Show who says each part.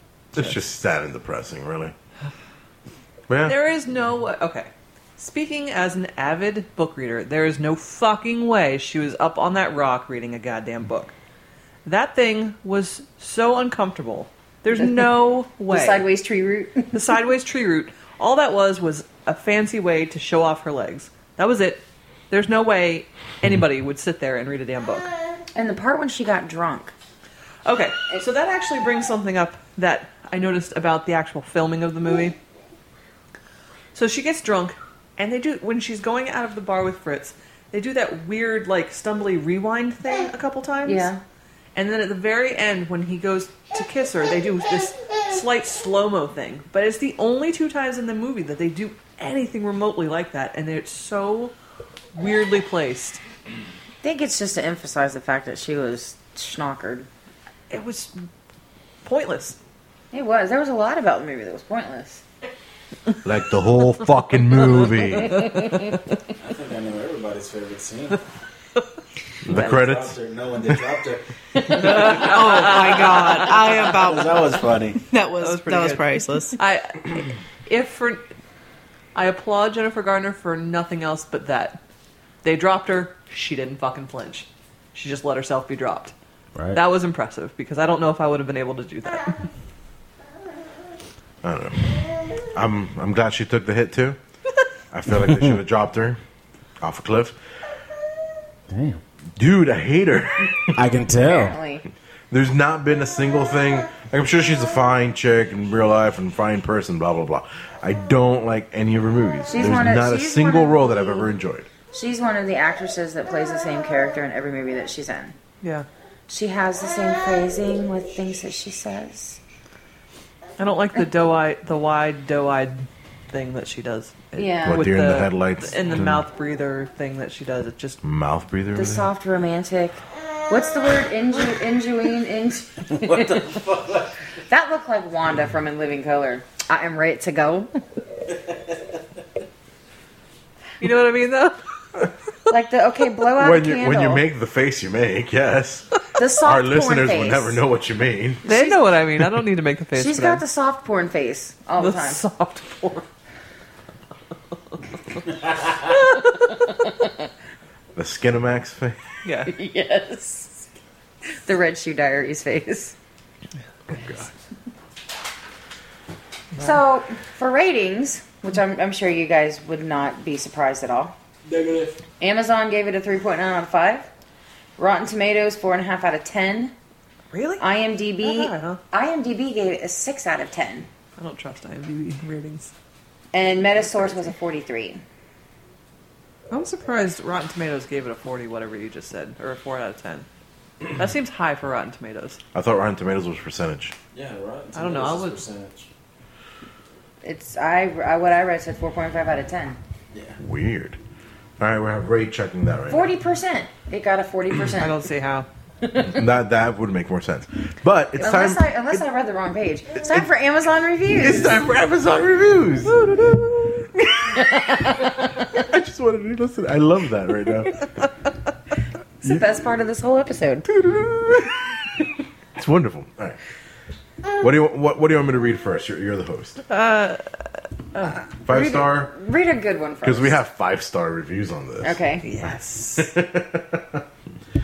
Speaker 1: It's just sad and depressing, really. But yeah,
Speaker 2: There is no. Okay. Speaking as an avid book reader, there is no fucking way she was up on that rock reading a goddamn book. That thing was so uncomfortable. There's no way.
Speaker 3: The sideways tree root.
Speaker 2: the sideways tree root. All that was was a fancy way to show off her legs. That was it. There's no way anybody would sit there and read a damn book.
Speaker 3: and the part when she got drunk.
Speaker 2: Okay, so that actually brings something up that I noticed about the actual filming of the movie. So she gets drunk, and they do when she's going out of the bar with Fritz. They do that weird, like, stumbly rewind thing a couple times.
Speaker 3: Yeah.
Speaker 2: And then at the very end, when he goes to kiss her, they do this slight slow mo thing. But it's the only two times in the movie that they do anything remotely like that, and it's so weirdly placed.
Speaker 3: I think it's just to emphasize the fact that she was schnockered.
Speaker 2: It was pointless.
Speaker 3: It was. There was a lot about the movie that was pointless.
Speaker 1: Like the whole fucking movie.
Speaker 4: I think I know everybody's favorite scene. Dropped
Speaker 1: The credits.
Speaker 4: her, No one did dropped her.
Speaker 5: Oh my god! I about
Speaker 4: That was funny.
Speaker 5: that was that was,
Speaker 2: was pretty good.
Speaker 5: priceless.
Speaker 2: I, if for, I applaud Jennifer Garner for nothing else but that. They dropped her. She didn't fucking flinch. She just let herself be dropped.
Speaker 1: Right.
Speaker 2: That was impressive because I don't know if I would have been able to do that.
Speaker 1: I don't know. I'm I'm glad she took the hit too. I feel like they should have dropped her off a cliff.
Speaker 4: Damn.
Speaker 1: Dude, I hate her.
Speaker 4: I can tell.
Speaker 3: Apparently.
Speaker 1: There's not been a single thing. Like, I'm sure she's a fine chick in real life and fine person. Blah blah blah. I don't like any of her movies.
Speaker 3: She's
Speaker 1: There's
Speaker 3: one of-
Speaker 1: not a
Speaker 3: she's
Speaker 1: single
Speaker 3: one of
Speaker 1: role that I've
Speaker 3: the-
Speaker 1: ever enjoyed.
Speaker 3: She's one of the actresses that plays the same character in every movie that she's in.
Speaker 2: Yeah.
Speaker 3: She has the same phrasing with things that she says.
Speaker 2: I don't like the doe eye, the wide doe eyed thing that she does. It-
Speaker 3: Yeah.
Speaker 1: What,
Speaker 2: with
Speaker 1: deer in the headlights?
Speaker 2: and the
Speaker 1: Mm.
Speaker 2: mouth breather thing that she does. It just
Speaker 1: Mouth
Speaker 3: The
Speaker 1: breather. over there?
Speaker 3: soft romantic. What's the word? Inju- injuine? Inju- what the fuck? that looked like Wanda from In Living Color. I am ready to go.
Speaker 2: you know what I mean though.
Speaker 3: Like the okay, blow out
Speaker 1: When
Speaker 3: a
Speaker 1: you
Speaker 3: candle.
Speaker 1: when you make the face you make, yes.
Speaker 3: the soft
Speaker 1: Our
Speaker 3: porn
Speaker 1: listeners
Speaker 3: face.
Speaker 1: will never know what you mean.
Speaker 2: They know what I mean. I don't need to make the face.
Speaker 3: She's
Speaker 2: for
Speaker 3: got
Speaker 2: them.
Speaker 3: the soft porn face all the,
Speaker 2: the
Speaker 3: time.
Speaker 2: soft porn.
Speaker 1: The Skinamax face.
Speaker 2: Yeah.
Speaker 3: yes. The Red Shoe Diaries face.
Speaker 2: Oh,
Speaker 3: So, for ratings, which I'm, I'm sure you guys would not be surprised at all,
Speaker 4: Negative.
Speaker 3: Amazon gave it a 3.9 out of 5. Rotten Tomatoes, 4.5 out of 10.
Speaker 2: Really? I,
Speaker 3: IMDb,
Speaker 2: Not high, huh?
Speaker 3: IMDb gave it a 6 out of 10.
Speaker 2: don't trust IMDb ratings.
Speaker 3: And Metasource was a 43.
Speaker 2: I'm surprised Rotten Tomatoes gave it a 40, whatever you just said, or a 4 out of 10. That seems high for Rotten Tomatoes.
Speaker 1: I thought Rotten Tomatoes was percentage.
Speaker 4: Yeah, right.
Speaker 2: I don't know, I would-
Speaker 4: Percentage.
Speaker 3: It's I, I what I read said 4.5 out of 10.
Speaker 4: Yeah.
Speaker 1: Weird. All right, we have Ray checking that right.
Speaker 3: 40%. It got a 40%.
Speaker 2: I don't see how.
Speaker 1: now. That that would make more sense. But it's time.
Speaker 3: Unless I, unless I read the wrong page. It's time for Amazon
Speaker 1: It's
Speaker 3: reviews.
Speaker 1: time for Amazon reviews. I just wanted to listen. I love that right now.
Speaker 3: It's the best part of this whole episode.
Speaker 1: It's wonderful. All right. What do you what, what do you want me to read first? You're, you're the host. Uh, five
Speaker 3: uh, read it.
Speaker 1: star
Speaker 3: Read a good one first.
Speaker 1: because we have five star reviews on this.
Speaker 3: Okay.
Speaker 2: Yes.